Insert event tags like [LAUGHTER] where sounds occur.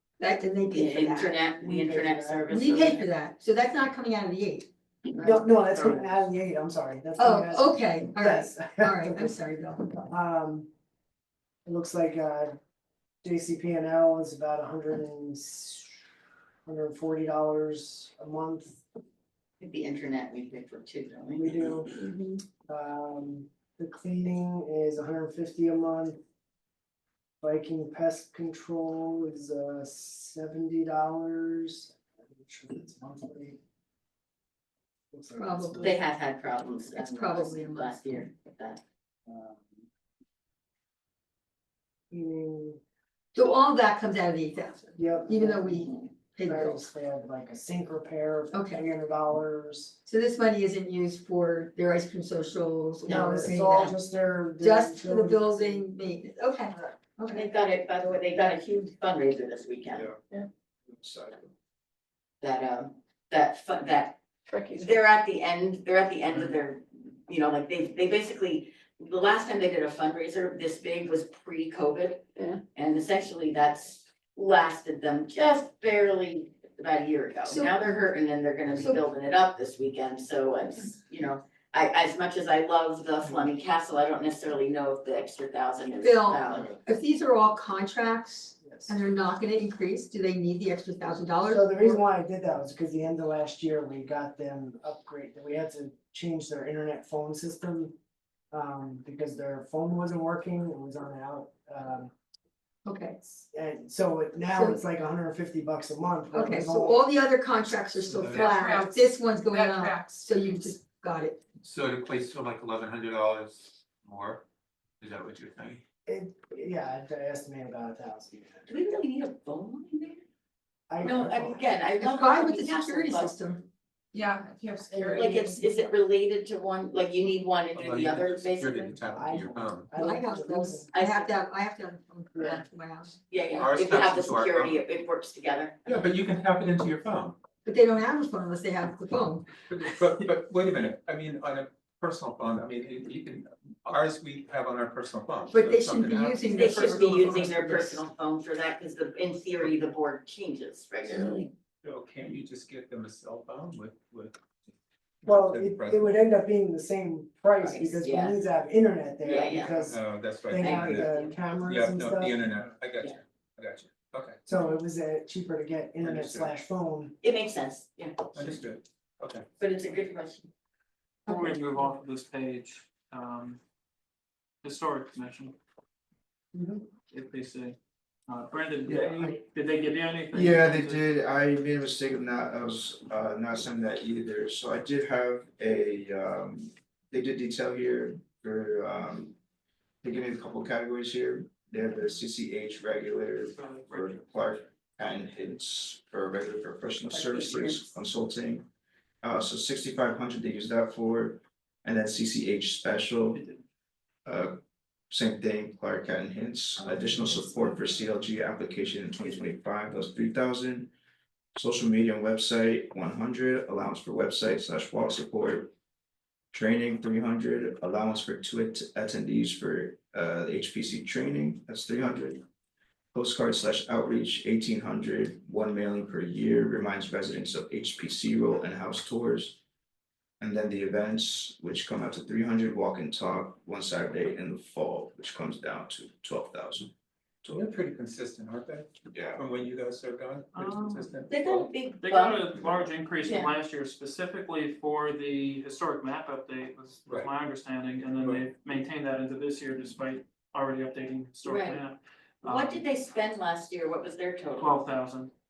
That, and they The pay for that, internet, the internet service. we pay for that, so that's not coming out of the eight. No, no, that's gonna add the eight, I'm sorry, that's. gonna add- Oh, okay, all right, Yes. all right, I'm sorry, Bill. [LAUGHS] Um, it looks like, uh, JCP and L is about a hundred and s- hundred and forty dollars a month, The internet we pay for too, don't we? we do. Um, the cleaning is hundred and fifty a month. Viking pest control is uh seventy dollars. I'm not sure if that's monthly. Looks like it's- Probably. They have had problems. It's um, probably a month. Last year, with that. um, Cleaning, So all that comes out of the eight thousand, yep. even though we pay the bills. Barrels, they have like a sink repair for Okay. three hundred dollars. So this money isn't used for their ice cream socials No, or this any is of all that. just their. their just for the building- building maintenance, okay, And okay. They've got it, by the way, they got a huge fundraiser this weekend, yeah. Yeah. that, um, that, fu- that Turkeys. They're at the end, they're at the end of their, you know, like they, they basically, the last time they did a fundraiser this big was pre-COVID. Yeah. And essentially that's lasted them just barely about a year ago. So- Now they're hurting and they're gonna be So- building it up this weekend, so it's, you know, I, as much as I love the Fleming Castle, I don't necessarily know if the extra thousand is Bill. valid. If these are all contracts Yes. and they're not gonna increase, do they need the extra thousand dollars? So the reason why I did that was because the end of last year, we got them upgrade, we had to change their internet phone system. Um, because their phone wasn't working, it was on out, um, Okay, and so now So- it's like hundred and fifty bucks a month. but it okay, was so all- all the other contracts are still That flat, tracks. this one's going That up, tracks. so you just got it. So it equates to like eleven hundred dollars more, is that what you're saying? it- Yeah, I estimate about a thousand. Do we really need a phone line there? No, I mean, I, again, I love. Why with the Fleming Castle, security but- system? Yeah, if you have security. Like it's, is it related to one, like you need one and do the other Security basically? to tap into your phone. I My like house the does, building. I have to have, I have to have a phone for Yeah. that for my house, Yeah, yeah, Ours if you have the taps into our security, phone. it it works together. Yeah, but you can tap it into your phone. but they don't have a phone unless they have the phone. But but but wait a minute, I mean, on a personal phone, I mean, you- you can, ours we have on our personal phone. But so they if shouldn't something be happens- using They their should be personal using phones their for this. personal phone for that, because the, in theory, the board changes regularly. So can't you just get them a cell phone with with? Well, with it, it present- would end up being the same price Price, because we yeah. need to have internet Yeah, there yeah. because Oh, that's right. they the have internet. the cameras Yeah, and no, stuff. the internet, I got you, Yeah. I got you, okay, So it was uh cheaper to get internet Understood. slash phone. It makes sense, yeah, understood, okay. but it's a good question. Before we move off of this page, um. Historic commission, Mm-hmm. if they say, uh, Brendan, did any- did they give you anything? Yeah, they did, I made a mistake of not, I was uh not sending that either, so I did have a um, they did detail here for um. They gave me a couple categories here, they have the CCH regulator for Clark and it's for regular professional services consulting. Uh, so sixty five hundred, they use that for, and then CCH special, uh, same thing, Clark Cat and Hints, additional support for CLG application in twenty twenty-five, that's three thousand. Social media and website, one hundred, allowance for website slash wall support. Training, three hundred, allowance for two att- attendees for uh the HPC training, that's three hundred. Postcard slash outreach, 1800, one mailing per year, reminds residents of HPC role and house tours. And then the events, which come out to three hundred, walk and talk, one Saturday in the fall, which comes down to twelve thousand. They're pretty consistent, aren't they, Yeah, from when you guys served on, pretty Um, consistent? They got a big They got bump, a large increase from Yeah. last year specifically for the historic map update was was Right. my understanding, and then they maintained that into this year despite already updating historic Right. map. what um, did they spend last year, what was their total? Twelve thousand.